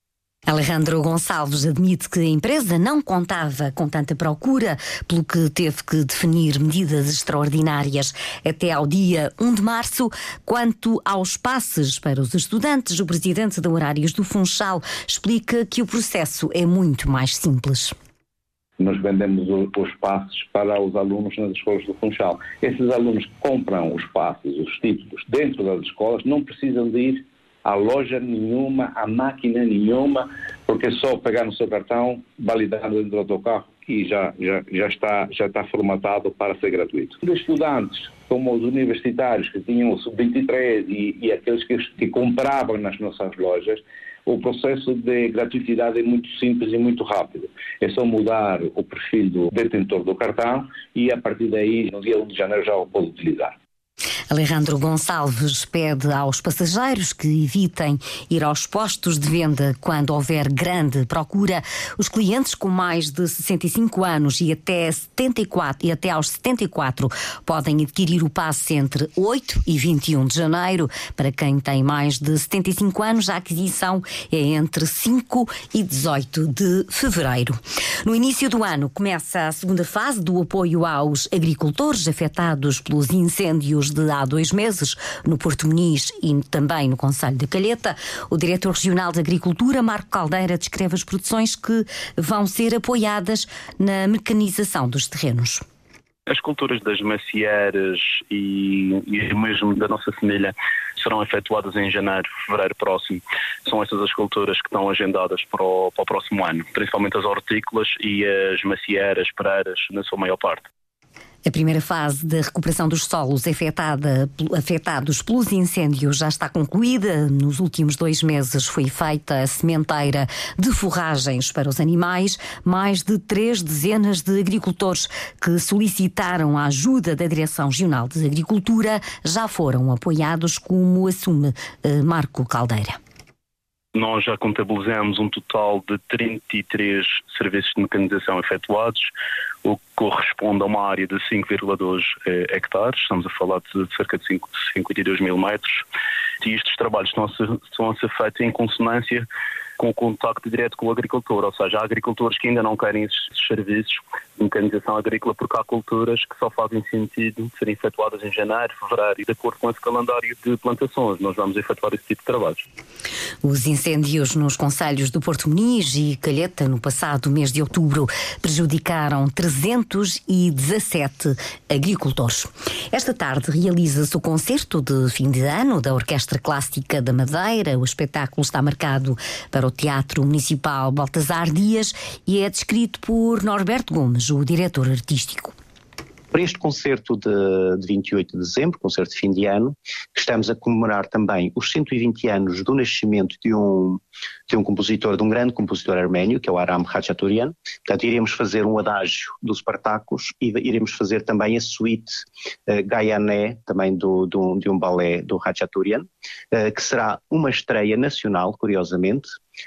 Alejandro Gonçalves admite que a empresa não contava com tanta procura, pelo que teve que definir medidas extraordinárias até ao dia 1 de março. Quanto aos passes para os estudantes, o presidente da Horários do Funchal explica que o processo é muito mais simples. Nós vendemos os passes para os alunos nas escolas do Funchal. Esses alunos que compram os passes, os títulos, dentro das escolas, não precisam de ir a loja nenhuma, a máquina nenhuma, porque é só pegar no seu cartão, validar dentro do autocarro e já, já, já, está, já está formatado para ser gratuito. Os estudantes, como os universitários que tinham o sub-23 e, e, aqueles que, que compravam nas nossas lojas, o processo de gratuidade é muito simples e muito rápido. É só mudar o perfil do detentor do cartão e a partir daí, no dia 1 de janeiro, já o pode utilizar. Alejandro Gonçalves pede aos passageiros que evitem ir aos postos de venda quando houver grande procura. Os clientes com mais de 65 anos e até 74 e até aos 74 podem adquirir o passe entre 8 e 21 de janeiro. Para quem tem mais de 75 anos, a aquisição é entre 5 e 18 de fevereiro. No início do ano começa a segunda fase do apoio aos agricultores afetados pelos incêndios de há dois meses no Porto Muniz e também no Conselho de Calheta. O diretor regional de Agricultura, Marco Caldeira, descreve as produções que vão ser apoiadas na mecanização dos terrenos. As culturas das macieiras e, e mesmo da nossa família serão efetuadas em janeiro, fevereiro próximo. São essas as culturas que estão agendadas para o, para o próximo ano, principalmente as hortícolas e as macieiras, pereiras, na sua maior parte. A primeira fase da recuperação dos solos afetada, afetados pelos incêndios já está concluída. Nos últimos dois meses foi feita a sementeira de forragens para os animais. Mais de três dezenas de agricultores que solicitaram a ajuda da Direção Regional de Agricultura já foram apoiados, como assume eh, Marco Caldeira. Nós já contabilizamos um total de 33 serviços de mecanização efetuados, o que corresponde a uma área de 5,2 eh, hectares, estamos a falar de cerca de 5, 52 mil metros, e estes trabalhos estão a ser, estão a ser feitos em consonância com contacto direto com o agricultor, ou seja, há agricultores que ainda não querem esses serviços de mecanização agrícola porque há culturas que só fazem sentido serem efetuadas em janeiro, fevereiro e de acordo com esse calendário de plantações. Nós vamos efetuar esse tipo de trabalhos. Os incêndios nos conselhos do Porto Muniz e Calheta no passado mês de outubro prejudicaram 317 agricultores. Esta tarde realiza-se o concerto de fim de ano da Orquestra Clássica da Madeira. O espetáculo está marcado para o Teatro Municipal Baltasar Dias e é descrito por Norberto Gomes, o diretor artístico. Para este concerto de, de 28 de dezembro, concerto de fim de ano, estamos a comemorar também os 120 anos do nascimento de um, de um compositor, de um grande compositor arménio, que é o Aram Khachaturian. Portanto, iremos fazer um adágio dos Spartacus e iremos fazer também a suíte uh, Gaiané, também do, do, de um balé do Khachaturian, uh, que será uma estreia nacional, curiosamente.